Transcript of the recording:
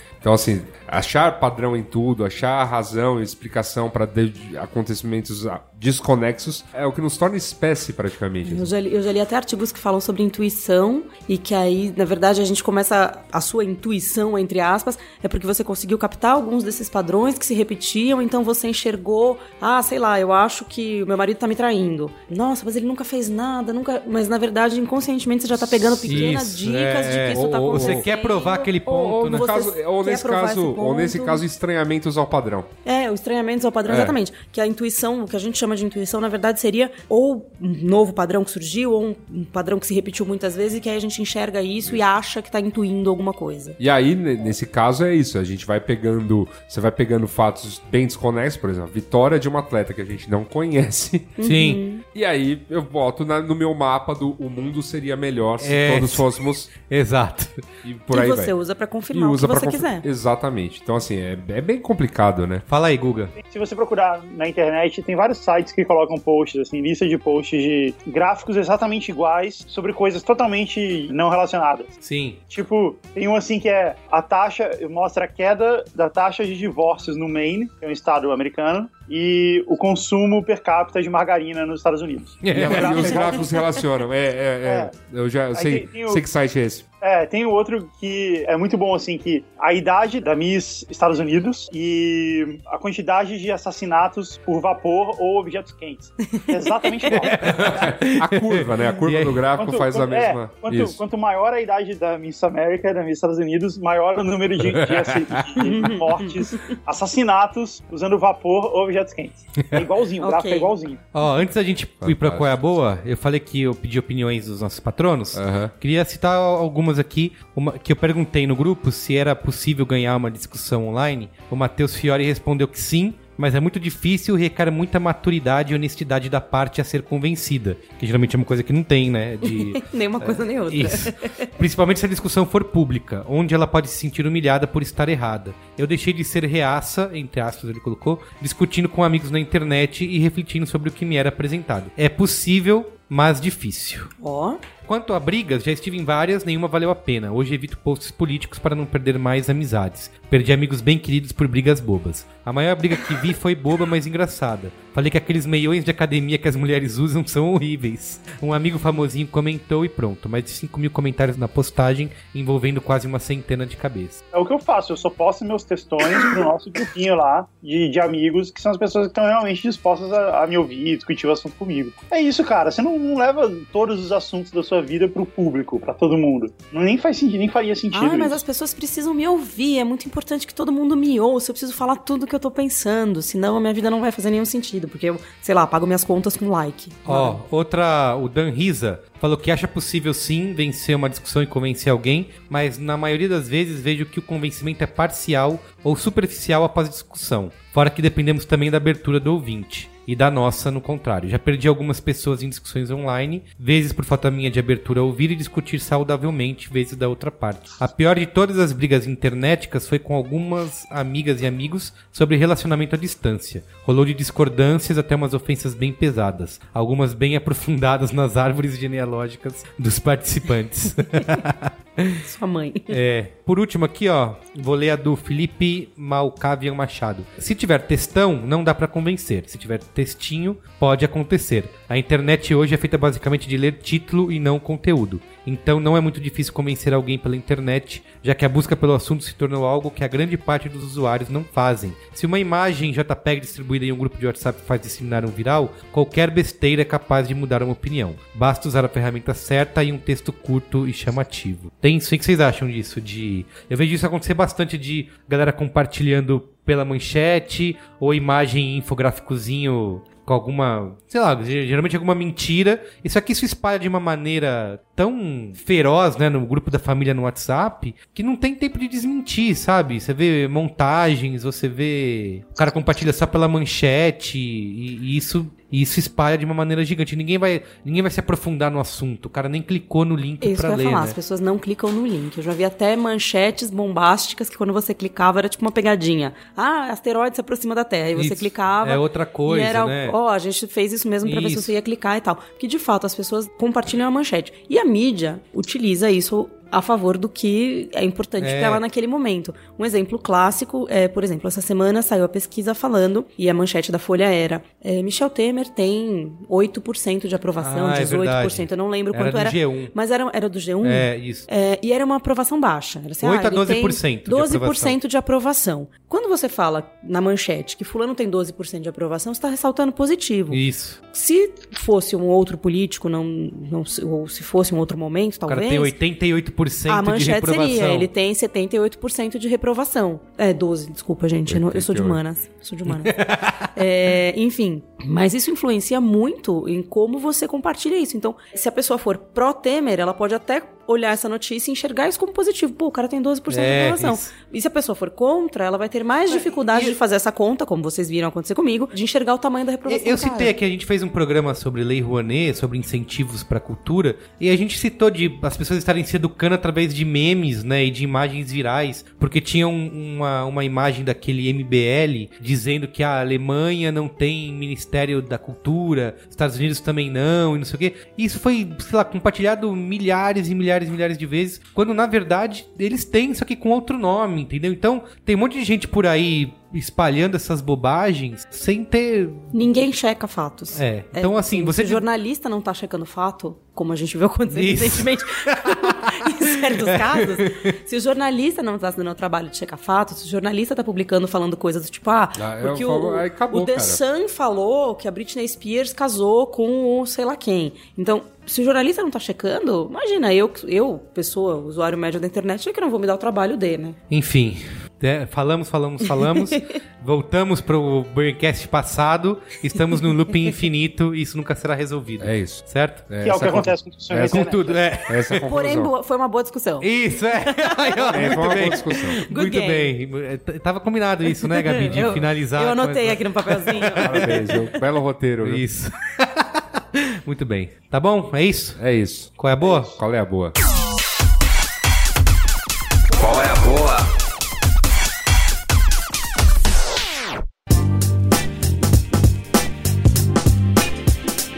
Então, assim, achar padrão em tudo, achar razão e explicação para acontecimentos ah, desconexos é o que nos torna espécie, praticamente. Eu já, li, eu já li até artigos que falam sobre intuição e que aí, na verdade, a gente começa a sua intuição, entre aspas, é porque você conseguiu captar alguns desses padrões que se repetiam, então você enxergou, ah, sei lá, eu acho que o meu marido tá me traindo. Nossa, mas ele nunca fez nada, nunca. Mas na verdade, inconscientemente, você já tá pegando pequenas Isso, dicas de é. que isso Ou- tá ou você acontecendo. quer provar aquele ponto, ou, né? você Caso- ou quer nesse provar esse caso, ou nesse ponto. caso, estranhamentos ao padrão. É, o estranhamento ao padrão, É. exatamente. Que a intuição, o que a gente chama de intuição, na verdade seria ou um novo padrão que surgiu, ou um, um padrão que se repetiu muitas vezes, e que aí a gente enxerga isso e acha que tá intuindo alguma coisa. E aí, ne- nesse caso, é isso. A gente vai pegando. Você vai pegando fatos bem desconexos, por exemplo, vitória de um atleta que a gente não conhece. Sim. Hum. E aí eu boto na- no meu mapa do o mundo seria melhor se É. todos fôssemos. Exato. E por e aí você vai. usa pra confirmar o que pra você confi- quiser. Exatamente. Então, assim, é, é bem complicado, né? Fala aí, Guga. Se você procurar na internet, tem vários sites que colocam posts, assim, lista de posts de gráficos exatamente iguais sobre coisas totalmente não relacionadas. Sim. Tipo, tem um assim que é a taxa, mostra a queda da taxa de divórcios no Maine, que é um estado americano, e o consumo per capita de margarina nos Estados Unidos. E, gráfico- os gráficos relacionam. É, é, é. Eu já eu assim, Aí sei, tem- tem o- sei que site é esse. É, tem o outro que é muito bom, assim, que a idade da Miss Estados Unidos e a quantidade de assassinatos por vapor ou objetos quentes. É exatamente igual. A curva, né? A E curva aí? do gráfico faz É, a é, mesma. quanto, isso. quanto maior a idade da Miss América, da Miss Estados Unidos, maior o número de, de, assi- de mortes, assassinatos usando vapor ou objetos quentes. É igualzinho, o gráfico Ok. é igualzinho. Ó, antes da gente ir pra Fantástico. Qual é a Boa, eu falei que eu pedi opiniões dos nossos patronos. Aham. Queria citar algumas aqui, uma, que eu perguntei no grupo se era possível ganhar uma discussão online. O Matheus Fiore respondeu que sim, mas é muito difícil e requer muita maturidade e honestidade da parte a ser convencida. Que geralmente é uma coisa que não tem, né? De Nenhuma coisa nem outra. Isso. Principalmente se a discussão for pública, onde ela pode se sentir humilhada por estar errada. Eu deixei de ser reaça, entre aspas ele colocou, discutindo com amigos na internet e refletindo sobre o que me era apresentado. É possível, mas difícil. Ó, Quanto a brigas, já estive em várias, nenhuma valeu a pena. Hoje evito posts políticos para não perder mais amizades. Perdi amigos bem queridos por brigas bobas. A maior briga que vi foi boba, mas engraçada. Falei que aqueles meiões de academia que as mulheres usam são horríveis. Um amigo famosinho comentou e pronto. Mais de 5 mil comentários na postagem, envolvendo quase uma centena de cabeças. É o que eu faço, eu só posto meus testões pro nosso grupinho lá de, de amigos, que são as pessoas que estão realmente dispostas a, a me ouvir, discutir o assunto comigo. É isso, cara, você não, não leva todos os assuntos da sua sua vida pro público, pra todo mundo. Não nem faz sentido, nem faria sentido. Ai, Ah, mas isso. as pessoas precisam me ouvir. É muito importante que todo mundo me ouça. Eu preciso falar tudo que eu tô pensando. Senão a minha vida não vai fazer nenhum sentido. Porque eu, sei lá, pago minhas contas com like. Ó, outra, o Dan Risa falou que acha possível sim vencer uma discussão e convencer alguém, mas na maioria das vezes vejo que o convencimento é parcial ou superficial após a discussão. Fora que dependemos também da abertura do ouvinte. E da nossa, no contrário. Já perdi algumas pessoas em discussões online, vezes por falta minha de abertura a ouvir e discutir saudavelmente, vezes da outra parte. A pior de todas as brigas internéticas foi com algumas amigas e amigos sobre relacionamento à distância. Rolou de discordâncias até umas ofensas bem pesadas, algumas bem aprofundadas nas árvores genealógicas dos participantes. Sua mãe. É, por último aqui, ó, vou ler a do Felipe Malcavian Machado. Se tiver textão, não dá pra convencer. Se tiver textinho, pode acontecer. A internet hoje é feita basicamente de ler título e não conteúdo. Então não é muito difícil convencer alguém pela internet, já que a busca pelo assunto se tornou algo que a grande parte dos usuários não fazem. Se uma imagem JPEG distribuída em um grupo de WhatsApp faz disseminar um viral, qualquer besteira é capaz de mudar uma opinião. Basta usar a ferramenta certa e um texto curto e chamativo. Tem isso aí que vocês acham disso? De eu vejo isso acontecer bastante de galera compartilhando pela manchete ou imagem em infográficozinho com alguma, sei lá, ge- geralmente alguma mentira. E só que isso espalha de uma maneira tão feroz, né, no grupo da família no WhatsApp, que não tem tempo de desmentir, sabe? Você vê montagens, você vê o cara compartilha só pela manchete e, e isso e isso espalha de uma maneira gigante. Ninguém vai, ninguém vai se aprofundar no assunto. O cara nem clicou no link Isso que pra eu ia ler, falar, né? as pessoas não clicam no link. Eu já vi até manchetes bombásticas que quando você clicava era tipo uma pegadinha. Ah, asteroide se aproxima da Terra. E você Isso. clicava. É outra coisa, e era, né? ó, a gente fez isso mesmo pra ver se Isso. você ia clicar e tal. Porque de fato as pessoas compartilham a manchete. E a mídia utiliza isso a favor do que é importante É. pra ela naquele momento. Um exemplo clássico é, por exemplo, essa semana saiu a pesquisa falando, e a manchete da Folha era: é, Michel Temer tem 8% de aprovação, Ah, é 18%. verdade. eu não lembro Era quanto do era. G1. Mas era, era do G1? É, isso. É, e era uma aprovação baixa. Era assim, 8 a ah, ele tem 12% de 12% de aprovação. Quando você fala na manchete que fulano tem 12% de aprovação, você está ressaltando positivo. Isso. Se fosse um outro político, não, não, se- ou se fosse um outro momento, O cara talvez... tem 88% a de manchete reprovação. seria, ele tem 78% de reprovação. É, 12, desculpa, gente. Eu, não- eu sou de 88. humanas. Sou de humanas. É, enfim, mas isso influencia muito em como você compartilha isso. Então, se a pessoa for pró-Temer, ela pode até olhar essa notícia e enxergar isso como positivo. Pô, o cara tem 12% de É, aprovação. isso. E se a pessoa for contra, ela vai ter mais dificuldade de fazer essa conta, como vocês viram acontecer comigo, de enxergar o tamanho da Eu, reprovação. eu do cara. citei aqui, a gente fez um programa sobre Lei Rouanet, sobre incentivos pra cultura, e a gente citou de as pessoas estarem se educando através de memes, né, e de imagens virais, porque tinha um- uma, uma imagem daquele MBL dizendo que a Alemanha não tem Ministério da Cultura, Estados Unidos também não, e não sei o quê. E isso foi, sei lá, compartilhado milhares e milhares e milhares de vezes, quando na verdade eles têm, só que com outro nome, entendeu? Então, tem um monte de gente por aí espalhando essas bobagens sem ter Ninguém checa fatos. é. Então, assim, você. Se o jornalista não tá checando fato, como a gente viu acontecer Isso. É. recentemente em certos casos, se o jornalista não tá dando o trabalho de checar fato, se o jornalista tá publicando falando coisas do tipo, ah, é, Ah, eu porque falo- o, aí acabou, o The cara. Sun falou que a Britney Spears casou com o sei lá quem. Então, se o jornalista não tá checando, imagina, eu, eu pessoa, usuário médio da internet, é que não vou me dar o trabalho de, né? Enfim. né, falamos, falamos, falamos. voltamos pro Braincast passado. Estamos no looping infinito e isso nunca será resolvido. É isso. Certo? Que é o que acontece com o é funcionário essa- Com internet. tudo, é. Essa é a Porém, conclusão. boa- foi uma boa discussão. Isso, é. Aí, ó, É, foi muito uma boa bem. discussão. Good muito game. bem. É, t- Tava combinado isso, né, Gabi? De eu, finalizar. Eu com anotei essa- aqui no papelzinho. Parabéns, viu? belo roteiro. né? viu? Isso. muito bem. Tá bom? É isso? É isso. Qual é a boa? Qual é a boa? Qual é a boa?